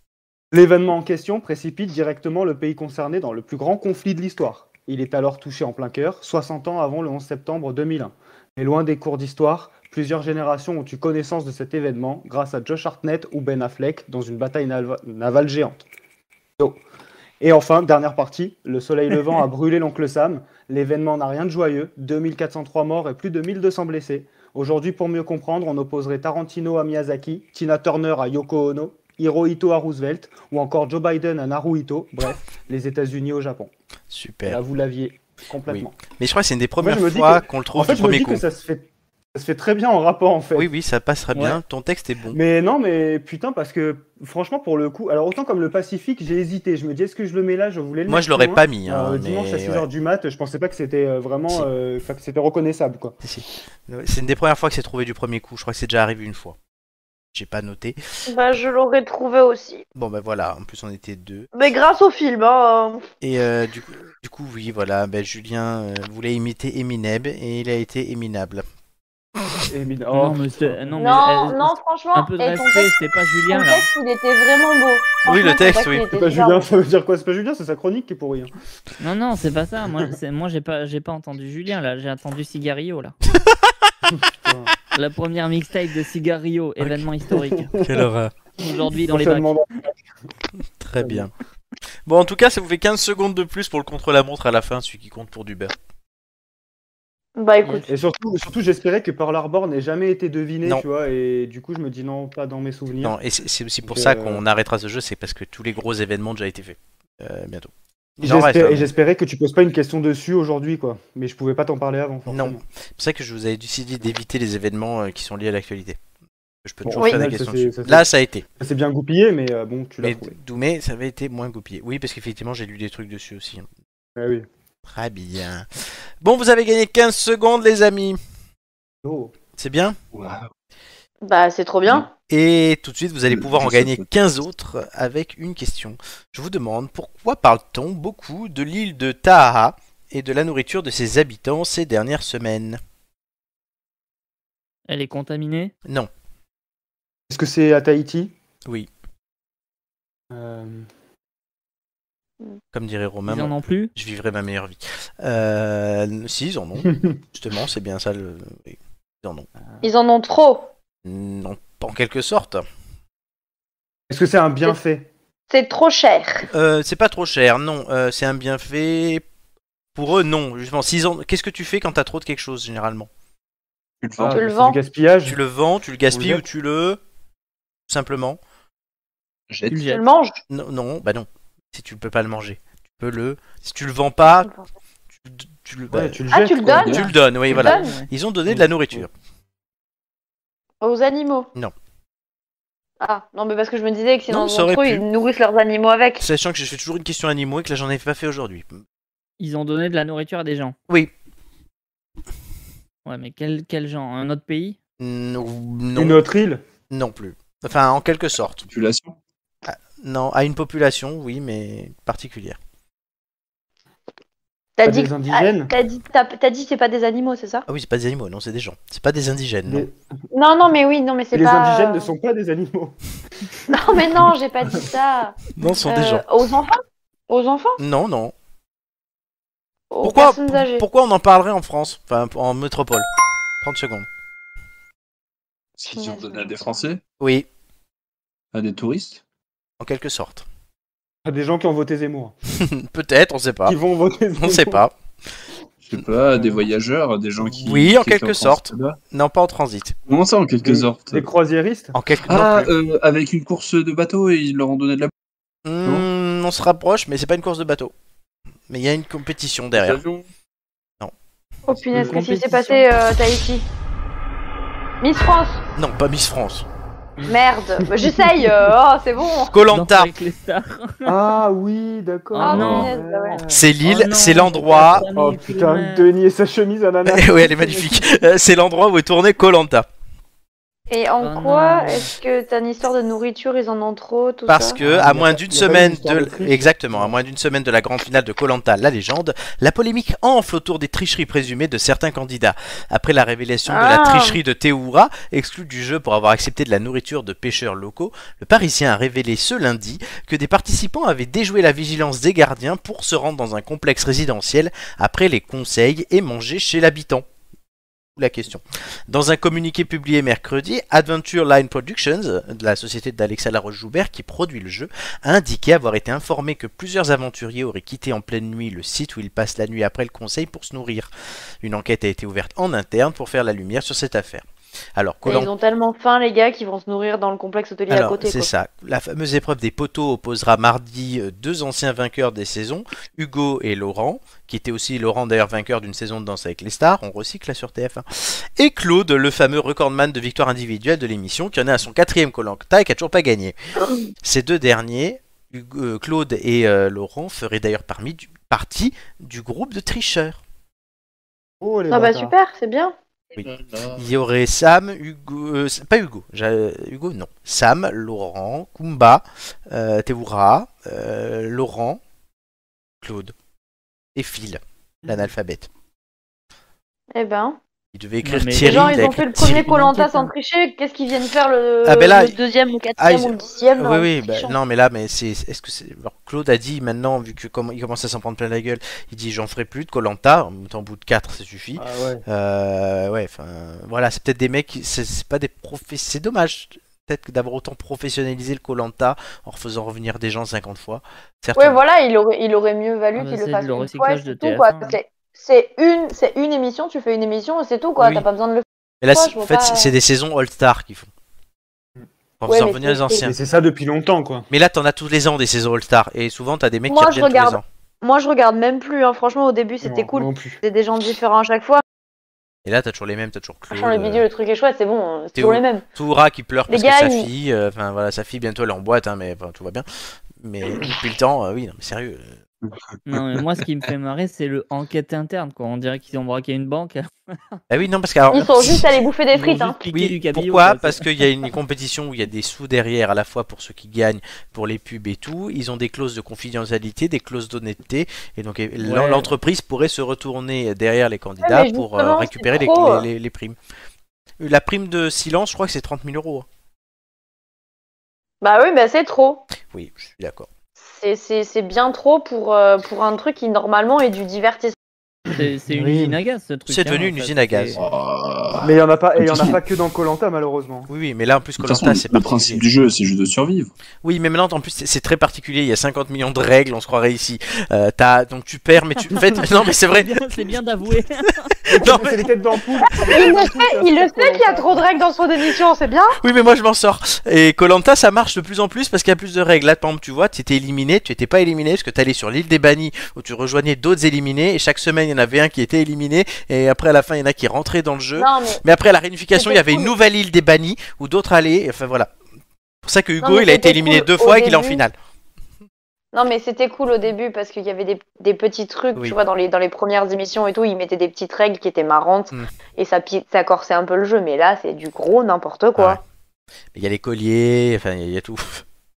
L'événement en question précipite directement le pays concerné dans le plus grand conflit de l'histoire. Il est alors touché en plein cœur, 60 ans avant le 11 septembre 2001. Mais loin des cours d'histoire, plusieurs générations ont eu connaissance de cet événement grâce à Josh Hartnett ou Ben Affleck dans une bataille nav- navale géante. Yo. Et enfin, dernière partie, le soleil levant a brûlé l'oncle Sam. L'événement n'a rien de joyeux, 2403 morts et plus de 1200 blessés. Aujourd'hui, pour mieux comprendre, on opposerait Tarantino à Miyazaki, Tina Turner à Yoko Ono, Hirohito à Roosevelt ou encore Joe Biden à Naruhito. Bref, les États-Unis au Japon. Super. Là, vous l'aviez complètement. Mais je crois que c'est une des Moi, premières je me dis fois que- qu'on le trouve en fait, du je me premier dis coup. que ça se, fait, ça se fait très bien en rapport, en fait. Oui, oui, ça passera Ouais. bien. Ton texte est bon. Mais non, mais putain, parce que franchement, pour le coup, alors autant comme le Pacifique, j'ai hésité. Je me dis, est-ce que je le mets là Je voulais le Moi, mettre je l'aurais plus pas loin. mis, hein, Euh, dimanche à mais 6h ouais. du mat, je pensais pas que c'était euh, vraiment. euh, enfin, que c'était reconnaissable, quoi. C'est une des premières fois que c'est trouvé du premier coup. Je crois que c'est déjà arrivé une fois. J'ai pas noté. Bah, je l'aurais trouvé aussi. Bon, bah voilà. En plus, on était deux. Mais grâce au film, hein. Et euh, du, coup, du coup, oui, voilà. Ben, Julien euh, voulait imiter Eminem et il a été éminable. Et mine- Non, oh, mais c'est- non, mais, Non, euh, non, franchement, un peu de Oh, et ton respect, texte- c'est pas Julien ton là. texte, il était vraiment beau. Oui, le Franchement, texte, ton oui. il C'est était pas super Julien, beau. ça veut dire quoi C'est pas Julien, c'est sa chronique qui est pourrie. hein. Non, non, c'est pas ça. Moi, c'est- moi j'ai pas, j'ai pas entendu Julien là. J'ai entendu Cigario là. hein. La première mixtape de Cigario, événement historique. Quelle horreur. Aujourd'hui dans les bacs. Prochainement Très bien. Bon, en tout cas, ça vous fait 15 secondes de plus pour le contre-la-montre à la fin, celui qui compte pour du beurre. Bah écoute, Et surtout, surtout j'espérais que Pearl Harbor n'ait jamais été deviné, Non. tu vois, et du coup, je me dis non, pas dans mes souvenirs. Non, et c'est c'est aussi pour Donc, ça euh, qu'on arrêtera ce jeu, c'est parce que tous les gros événements ont déjà été faits. Euh, bientôt. Il en J'espère- reste, hein, et mais- j'espérais que tu poses pas une question dessus aujourd'hui, quoi. Mais je pouvais pas t'en parler avant. forcément. Non. C'est pour ça que je vous avais aussi dit d'éviter les événements euh, qui sont liés à l'actualité. Je peux Bon, toujours au faire des final, ça questions s'est- dessus. ça s'est- Là, ça a été. Ça s'est bien goupillé, mais euh, bon, tu l'as Mais trouvé. Doumé, ça avait été moins goupillé. Oui, parce qu'effectivement, j'ai lu des trucs dessus aussi. hein. Ah oui. Très bien. Bon, vous avez gagné 15 secondes, les amis. C'est bien bah c'est trop bien. Et tout de suite, vous allez Le- pouvoir Euh, je en sais gagner pas. 15 autres avec une question. Je vous demande pourquoi parle-t-on beaucoup de l'île de Taha et de la nourriture de ses habitants ces dernières semaines Elle est contaminée. Non. Est-ce que c'est à Tahiti Oui. Euh, Comme dirait Romain, Ils en moi, ont plus. je vivrai ma meilleure vie. Euh, si, ils en ont. Justement, c'est bien ça. Le... oui, Ils en ont. Mm. Ils en ont trop. Non, pas en quelque sorte. Est-ce que c'est un bienfait C'est trop cher. Euh, c'est pas trop cher, non. Euh, c'est un bienfait. Pour eux, non. Justement, s'ils en- qu'est-ce que tu fais quand t'as trop de quelque chose, généralement Tu le Ah, vends. Tu le c'est vends du gaspillage Tu le vends, tu le gaspilles le ou jettes. tu le. Simplement. Jette. Tu le Tu le jettes. manges. Non, non, bah non. Si tu peux pas le manger, tu peux le. Si tu le vends pas, tu, tu le. bah, Ouais, tu... tu le Ah, jettes, tu le quoi. donnes le donnes, oui, Tu voilà. le donnes Ils ont donné de la nourriture. aux animaux. Non. Ah, non, mais parce que je me disais que Non, sinon, ça aurait trop, pu. ils nourrissent leurs animaux avec. Sachant que je fais toujours une question animaux et que là j'en ai pas fait aujourd'hui. Ils ont donné de la nourriture à des gens. Oui. Ouais, mais quel, quel genre Un autre pays Non, Une non, autre île non plus. Enfin, en quelque sorte. Population. Non, à une population, oui, mais particulière. T'as Pas dit, ah, des indigènes t'as dit, t'as- t'as dit c'est pas des animaux, c'est ça Ah oui, c'est pas des animaux, non, c'est des gens. C'est pas des indigènes, non. Les, Non, non, mais oui, non, mais c'est les pas. indigènes ne euh, sont pas des animaux. Non, mais non, j'ai pas dit ça. Non, ce sont Euh, des gens. Aux enfants Aux enfants Non, non. Aux Pourquoi, personnes âgées pourquoi on en parlerait en France Enfin, en métropole 30 secondes. Parce qu'ils ont Ouais, donné je à des vois. Français, Oui, à des touristes. en quelque sorte. À Ah, des gens qui ont voté Zemmour. Peut-être, on sait pas. Qui vont voter Zemmour. Ah. On sait pas. Je sais pas, à des voyageurs, à des gens qui. Oui, en qui étaient quelque France, sorte. là-bas. Non, pas en transit. Comment ça, en quelque Des, sorte des croisiéristes En quelque Ah, non plus. euh, avec une course de bateau et ils leur ont donné de la. Hmm, on se rapproche, mais c'est pas une course de bateau. Mais il y a une compétition derrière. Avion. Oh punaise, Une qu'est-ce qui s'est compétition. passé, euh, Tahiti Miss France Non, pas Miss France. Merde Bah, J'essaye euh, Oh, c'est bon Colanta. Danse avec les stars. Ah oui, d'accord. Ah non. Ouais. Punaise, bah ouais. C'est l'île, Oh non, c'est l'endroit. c'est pas Oh Samy, putain, Clément. Denis et sa chemise à nana. oui, elle est magnifique. Euh, C'est l'endroit où est tourné Colanta. Et en Ah Oh quoi non. est-ce que t'as une histoire de nourriture, ils en ont trop, tout Parce ça que, Ah, à y a moins pas- d'une y a pas eu semaine d'histoire de, de triche exactement, à moins d'une semaine de la grande finale de Colanta, la légende, la polémique enfle autour des tricheries présumées de certains candidats. Après la révélation de la Ah. tricherie de Théoura, exclu du jeu pour avoir accepté de la nourriture de pêcheurs locaux, le Parisien a révélé ce lundi que des participants avaient déjoué la vigilance des gardiens pour se rendre dans un complexe résidentiel après les conseils et manger chez l'habitant. La question. Dans un communiqué publié mercredi, Adventure Line Productions, de la société d'Alexa Laroche-Joubert qui produit le jeu, a indiqué avoir été informé que plusieurs aventuriers auraient quitté en pleine nuit le site où ils passent la nuit après le conseil pour se nourrir. Une enquête a été ouverte en interne pour faire la lumière sur cette affaire. Alors, Et Colin- Ils ont tellement faim, les gars, qu'ils vont se nourrir dans le complexe hôtelier à alors, côté. c'est quoi. ça. La fameuse épreuve des poteaux opposera mardi euh, deux anciens vainqueurs des saisons, Hugo et Laurent, qui était aussi Laurent d'ailleurs vainqueur d'une saison de Danse avec les stars, on recycle là sur TF1, et Claude, le fameux recordman de victoire individuelle de l'émission, qui en est à son quatrième Colanta et qui a toujours pas gagné. Ces deux derniers, Hugo- euh, Claude et euh, Laurent, feraient d'ailleurs parmi du- partie du groupe de tricheurs. Oh les Non, bah bâtards. super, c'est bien. Il y aurait Sam, Hugo, euh, pas Hugo, j'a- Hugo non, Sam, Laurent, Kumba, euh, Théoura, euh, Laurent, Claude et Phil, l'analphabète. Eh ben, Il devait écrire mais- Thierry. Genre, il ils a ont fait écrit le premier Thierry. Colanta sans tricher. Qu'est-ce qu'ils viennent faire le, Ah, ben là, le deuxième ou Ah, quatrième ils- ou le dixième hein, Oui, en oui, bah, trichant non, mais là, mais c'est, est-ce que c'est, alors, Claude a dit maintenant, vu que comme il commence à s'en prendre plein la gueule, il dit j'en ferai plus de Colanta, en même temps, au bout de 4 ça suffit. Ah, ouais. Euh, ouais, enfin, voilà, c'est peut-être des mecs, qui- c'est, c'est pas des profs, c'est dommage. Peut-être que d'avoir autant professionnalisé le Colanta en refaisant revenir des gens 50 fois. Certes, Ouais, voilà, il aurait, il aurait mieux valu Ah, bah, qu'il c'est le fasse le une fois et recyclage c'est de tout, TF1, quoi. hein. C'est- C'est une, c'est une émission, tu fais une émission et c'est tout, quoi. Oui. T'as pas besoin de le mais là, faire. c'est- en fait, c'est- c'est des saisons All-Star qu'ils font. En Ouais, faisant mais revenir c'est- les anciens. Mais c'est ça depuis longtemps, quoi. Mais là, t'en as tous les ans des saisons All-Star. Et souvent, t'as des mecs Moi, qui je reviennent tous les regarde. ans. Moi, je regarde même plus. hein. Franchement, au début, c'était cool. C'était des gens différents à chaque fois. Et là, t'as toujours les mêmes, t'as toujours Claude. Franchement, le vidéo, le truc est chouette, c'est bon. hein, C'est Théo- toujours les mêmes. Toura qui pleure parce Les gars, que sa ils- fille, euh, enfin voilà, sa fille bientôt elle est en boîte, hein, mais enfin, tout va bien. Mais depuis le temps, euh, oui, non, mais sérieux. euh. Non, mais moi, ce qui me fait marrer, c'est le enquête interne. Quoi. On dirait qu'ils ont braqué une banque. Ah oui, non, parce que. alors- Ils sont juste allés bouffer des frites. hein. Oui, pourquoi Parce qu'il y a une compétition où il y a des sous derrière, à la fois pour ceux qui gagnent, pour les pubs et tout. Ils ont des clauses de confidentialité, des clauses d'honnêteté, et donc et l'en- Ouais. l'entreprise pourrait se retourner derrière les candidats mais pour justement, euh, c'est récupérer les, trop. les- les- les primes. La prime de silence, je crois que c'est 30 000 euros. hein. Bah oui, bah c'est trop. Oui, je suis d'accord. C'est- C'est c'est bien trop pour, euh, pour un truc qui, normalement, est du divertissement. C'est c'est une usine à gaz, ce truc. C'est hein, devenu en une fait. usine à gaz. C'est- Ah. Mais il n'y en a pas, et De il y en toute a façon- pas que dans Colanta, malheureusement. Oui, oui, mais là en plus, De toute Colanta, façon, c'est le particulier. principe du jeu, c'est juste de survivre. Oui, mais maintenant, en plus, c'est- c'est très particulier. Il y a 50 millions de règles, on se croirait ici. Euh, t'as- Donc tu perds, mais tu. En fait, non, mais c'est vrai. C'est bien- C'est bien d'avouer. Non, mais- Il le sait, il le sait qu'il y a trop de règles dans son émission, c'est bien. Oui, mais moi je m'en sors. Et Colanta, ça marche de plus en plus parce qu'il y a plus de règles. Là, par exemple, tu vois, tu étais éliminé, tu étais pas éliminé parce que tu allais sur l'île des bannis où tu rejoignais d'autres éliminés. Et chaque semaine, il y en avait un qui était éliminé. Et après, à la fin, il y en a qui rentraient dans le jeu. Non, mais- après, à la réunification, il y C'était avait une cool. nouvelle île des bannis où d'autres allaient. Et Enfin, voilà. C'est pour ça que Hugo, mais il a été c'était éliminé cool deux au fois et qu'il est en début. finale. Non, mais c'était cool au début parce qu'il y avait des, des petits trucs, Oui. tu vois, dans les, dans les premières émissions et tout, ils mettaient des petites règles qui étaient marrantes et ça, pi- ça corsait un peu le jeu. Mais là, c'est du gros n'importe quoi. Il y a les colliers, enfin, il y a- il y a tout.